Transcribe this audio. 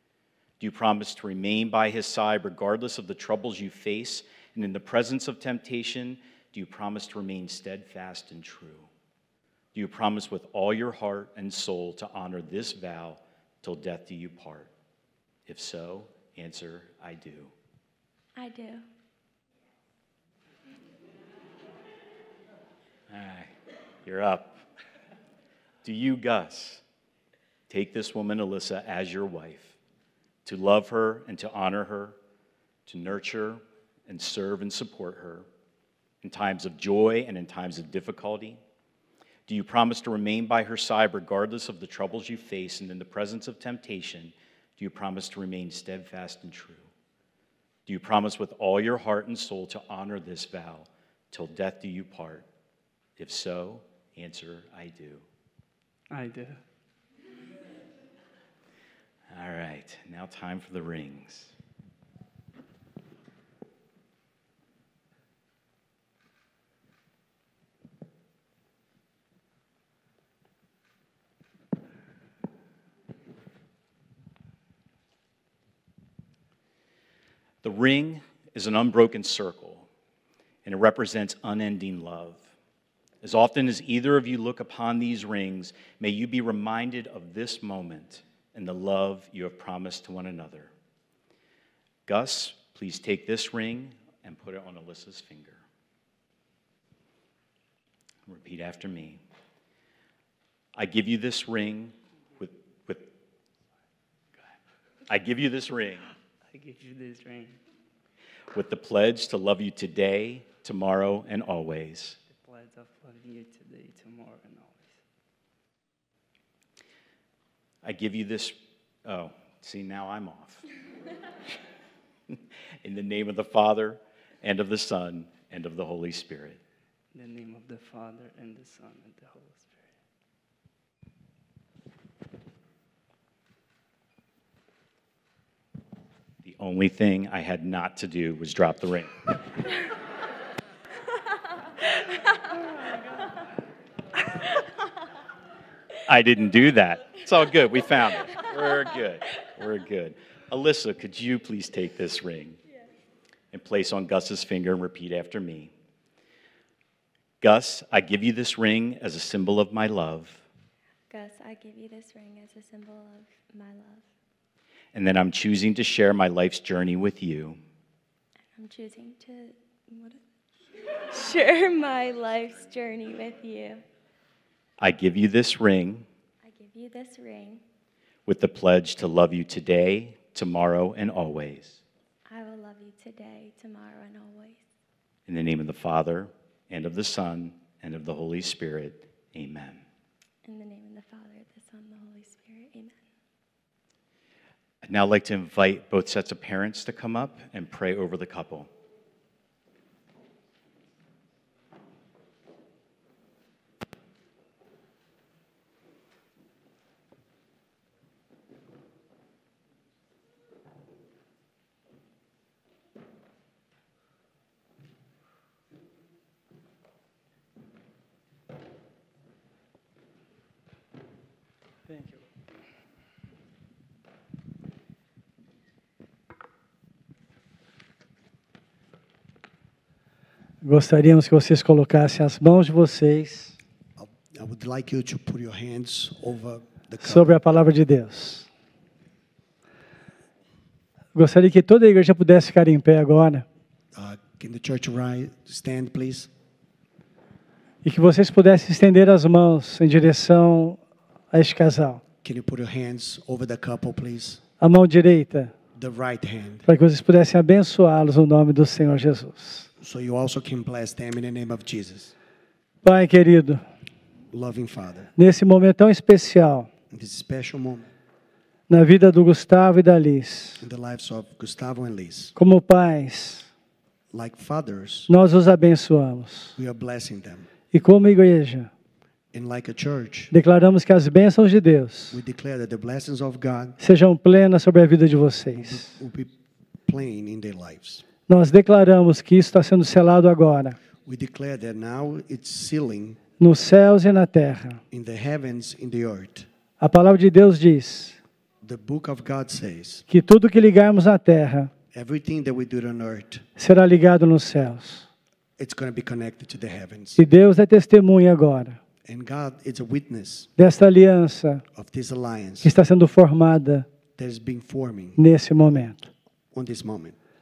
Do you promise to remain by his side regardless of the troubles you face? And in the presence of temptation, do you promise to remain steadfast and true? Do you promise with all your heart and soul to honor this vow till death do you part? If so, answer, I do. I do. All right, you're up. Do you, Gus, take this woman, Alyssa, as your wife, to love her and to honor her, to nurture and serve and support her in times of joy and in times of difficulty? Do you promise to remain by her side regardless of the troubles you face and in the presence of temptation? Do you promise to remain steadfast and true? Do you promise with all your heart and soul to honor this vow till death do you part? If so, answer, I do. I do. All right, now time for the rings. The ring is an unbroken circle, and it represents unending love. As often as either of you look upon these rings, may you be reminded of this moment and the love you have promised to one another. Gus, please take this ring and put it on Alyssa's finger. Repeat after me. I give you this ring with, with I give you this ring I give you this ring. with the pledge to love you today, tomorrow, and always. The pledge of loving you today, tomorrow, and always. I give you this. Oh, see, now I'm off. In the name of the Father, and of the Son, and of the Holy Spirit. In the name of the Father, and the Son, and the Holy Spirit. The only thing I had not to do was drop the ring. I didn't do that. It's all good. We found it. We're good. We're good. Alyssa, could you please take this ring and place on Gus's finger and repeat after me? Gus, I give you this ring as a symbol of my love, Gus, I give you this ring as a symbol of my love. And that I'm choosing to share my life's journey with you. I'm choosing to what share my life's journey with you. I give you this ring I give you this ring. with the pledge to love you today, tomorrow, and always. I will love you today, tomorrow, and always. In the name of the Father, and of the Son, and of the Holy Spirit. Amen. In the name of the Father, the Son, and the Holy Spirit. Amen. I'd now like to invite both sets of parents to come up and pray over the couple. Gostaríamos que vocês colocassem as mãos de vocês like sobre a palavra de Deus. Gostaria que toda a igreja pudesse ficar em pé agora Uh, can the church rise, stand, please? e que vocês pudessem estender as mãos em direção a este casal. Can you put your hands over the couple, please? A mão direita, right hand, para que vocês pudessem abençoá-los no nome do Senhor Jesus. so you also can bless them in the name of Jesus. Pai querido, Loving Father, nesse momento tão especial in this special moment na vida do Gustavo e da Liz, in the lives of Gustavo and Liz, como pais, like fathers, nós os abençoamos. we are blessing them. E como igreja, like a church, declaramos que as bênçãos de Deus we declare that the blessings of God sejam plenas sobre a vida de vocês. Nós declaramos que isso está sendo selado agora, We declare that now it's sealing nos céus e na terra. in the heavens, in the earth. A palavra de Deus diz The book of God says, que tudo que ligarmos na terra everything that we do on earth, será ligado nos céus. it's going to be connected to the heavens. E Deus é testemunha agora And God is a witness desta aliança of this alliance que está sendo formada nesse momento. on this moment.